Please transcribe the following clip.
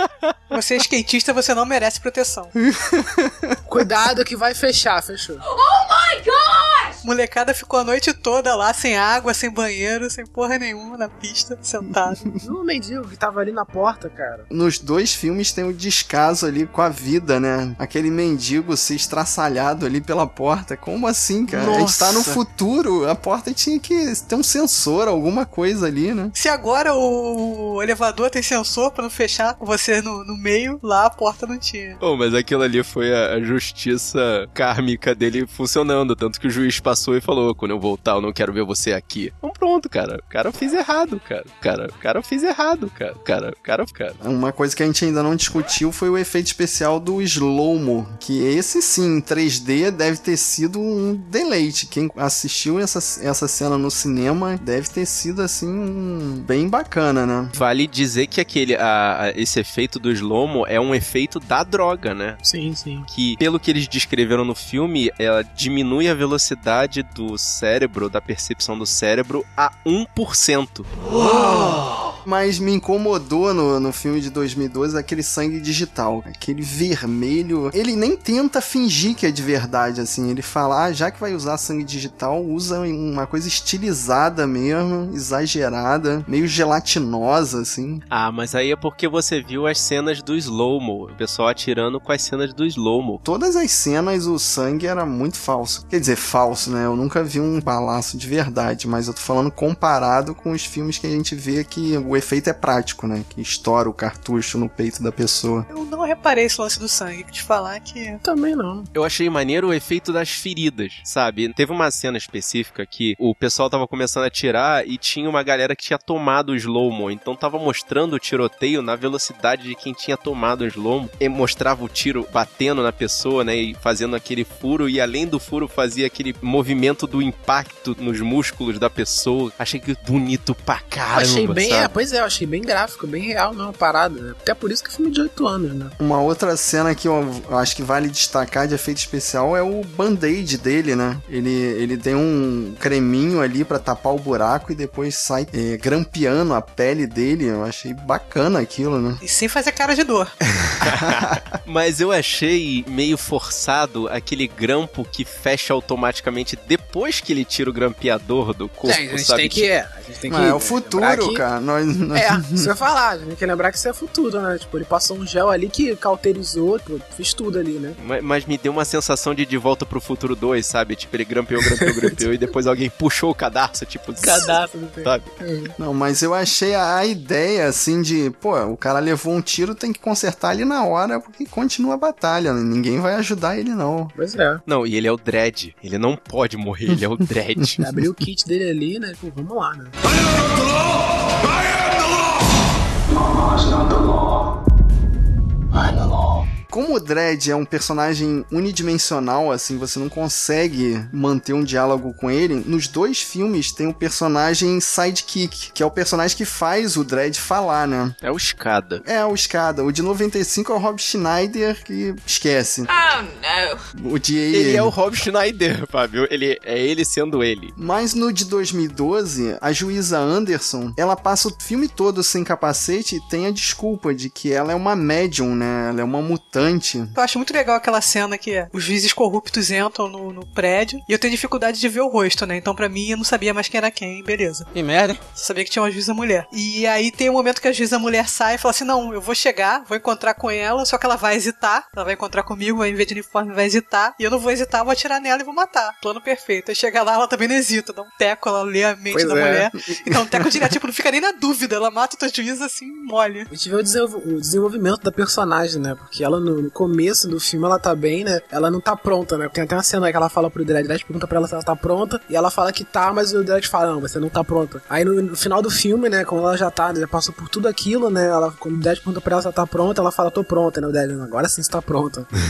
Você é skatista, você não merece proteção. Cuidado que vai fechar, fechou. Molecada ficou a noite toda lá, sem água, sem banheiro, sem porra nenhuma na pista, sentado. E o mendigo que tava ali na porta, cara. Nos dois filmes tem o descaso ali com a vida, né? Aquele mendigo se estraçalhado ali pela porta. Como assim, cara? A gente tá no Nossa. futuro, a porta tinha que ter um sensor, alguma coisa ali, né? Se agora o elevador tem sensor pra não fechar você no, no meio, lá a porta não tinha. Bom, Oh, mas aquilo ali foi a, a justiça kármica dele funcionando. Tanto que o juiz passou e falou: quando eu voltar, eu não quero ver você aqui. Então pronto, cara. O cara fez errado, cara. O cara, o cara fez errado, cara. O cara, o cara, o cara. Uma coisa que a gente ainda não discutiu foi o efeito especial do slow-mo, que esse sim, em 3D, deve ter sido um deleite. Quem assistiu essa, essa cena no cinema deve ter sido, assim, um- bem bacana, né? Vale dizer que aquele, a- a- esse efeito do slomo é um efeito da droga, né? Sim, sim. que, pelo que eles descreveram no filme, ela diminui a velocidade do cérebro, da percepção do cérebro, a 1%. Mas me incomodou no, no filme de 2012 aquele sangue digital, aquele vermelho. Ele nem tenta fingir que é de verdade, assim. Ele fala, ah, já que vai usar sangue digital, usa uma coisa estilizada mesmo, exagerada, meio gelatinosa, assim. Ah, mas aí é porque você viu as cenas do slow-mo, o pessoal atirando com as cenas do slow-mo. Todas as cenas o sangue era muito falso. Quer dizer, falso, né? Eu nunca vi um balaço de verdade, mas eu tô falando comparado com os filmes que a gente vê que o efeito é prático, né? Que estoura o cartucho no peito da pessoa. Eu não reparei esse lance do sangue, te falar que. Também não. Eu achei maneiro o efeito das feridas, sabe? Teve uma cena específica que o pessoal tava começando a tirar e tinha uma galera que tinha tomado o slow-mo, então tava mostrando o tiroteio na velocidade de quem tinha tomado o slow-mo. E mostrava o tiro batendo na pessoa, né, e fazendo aquele furo e além do furo fazia aquele movimento do impacto nos músculos da pessoa. Achei que bonito pra Ah, caramba, achei bem, é, sabe? pois é, eu achei bem gráfico, bem real mesmo, a parada, né? Até por isso que é filme de 8 anos, né? Uma outra cena que eu acho que vale destacar de efeito especial é o band-aid dele, né? Ele, ele tem um creminho ali pra tapar o buraco e depois sai é, grampeando a pele dele. Eu achei bacana aquilo, né? E sem fazer cara de dor. Mas eu achei meio forçado aquele grampo que fecha automaticamente depois que ele tira o grampeador do corpo, É, a gente sabe? tem que, é, a gente tem que Mas é o lembrar futuro, que- cara. Nós, nós- É, isso eu ia falar, a gente tem que lembrar que isso é futuro, né? Tipo, ele passou um gel ali que cauterizou, pô, fez tudo ali, né? Tipo, Ma- Mas, me deu uma sensação de De Volta pro Futuro 2, sabe? Tipo, ele grampeou, grampeou, grampeou e depois alguém puxou o cadarço, tipo... Cadastro do tempo. Sabe? Não, mas eu achei a, a ideia, assim, de, pô, o cara levou um tiro, tem que consertar ali na hora, porque continua a batalha, né? ninguém vai ajudar ele, não. Pois é. Não, e ele é o Dredd. Ele não pode morrer, ele é o Dredd. Ele Abriu o kit dele ali, né? Pô, vamos lá, né? Como o Dredd é um personagem unidimensional, assim, você não consegue manter um diálogo com ele, nos dois filmes tem o personagem sidekick, que é o personagem que faz o Dredd falar, né? É o Escada. É, o Escada. O de 95 é o Rob Schneider, que esquece. Oh no. O de... Ele é o Rob Schneider, Fábio. Ele, é ele sendo ele. Mas no de 2012, a juíza Anderson, ela passa o filme todo sem capacete e tem a desculpa de que ela é uma médium, né? Ela é uma mutante. Eu acho muito legal aquela cena que os juízes corruptos entram no, no prédio e eu tenho dificuldade de ver o rosto, né? Então, pra mim, eu não sabia mais quem era quem, beleza. Que merda. hein? Só sabia que tinha uma juíza mulher. E aí tem um momento que a juíza mulher sai e fala assim: não, eu vou chegar, vou encontrar com ela, só que ela vai hesitar. Ela vai encontrar comigo, ao invés de uniforme, vai hesitar. E eu não vou hesitar, vou atirar nela e vou matar. Plano perfeito. Aí chega lá, ela também não hesita, dá um teco, ela lê a mente Pois da é. mulher. Então, um teco direto, tipo, não fica nem na dúvida. Ela mata o teu juiz assim, mole. A gente vê o, desenvol- o desenvolvimento da personagem, né? Porque ela no, no, no começo do filme ela tá bem, né? Ela não tá pronta, né? Tem até uma cena que ela fala pro Dredd, Dredd pergunta pra ela se ela tá pronta, e ela fala que tá, mas o Dredd fala, não, você não tá pronta. Aí no, no final do filme, né, quando ela já tá, já passou por tudo aquilo, né? Ela, quando o Dredd pergunta pra ela se ela tá pronta, ela fala, tô pronta, né? O Dredd, "Não, agora sim você tá pronta.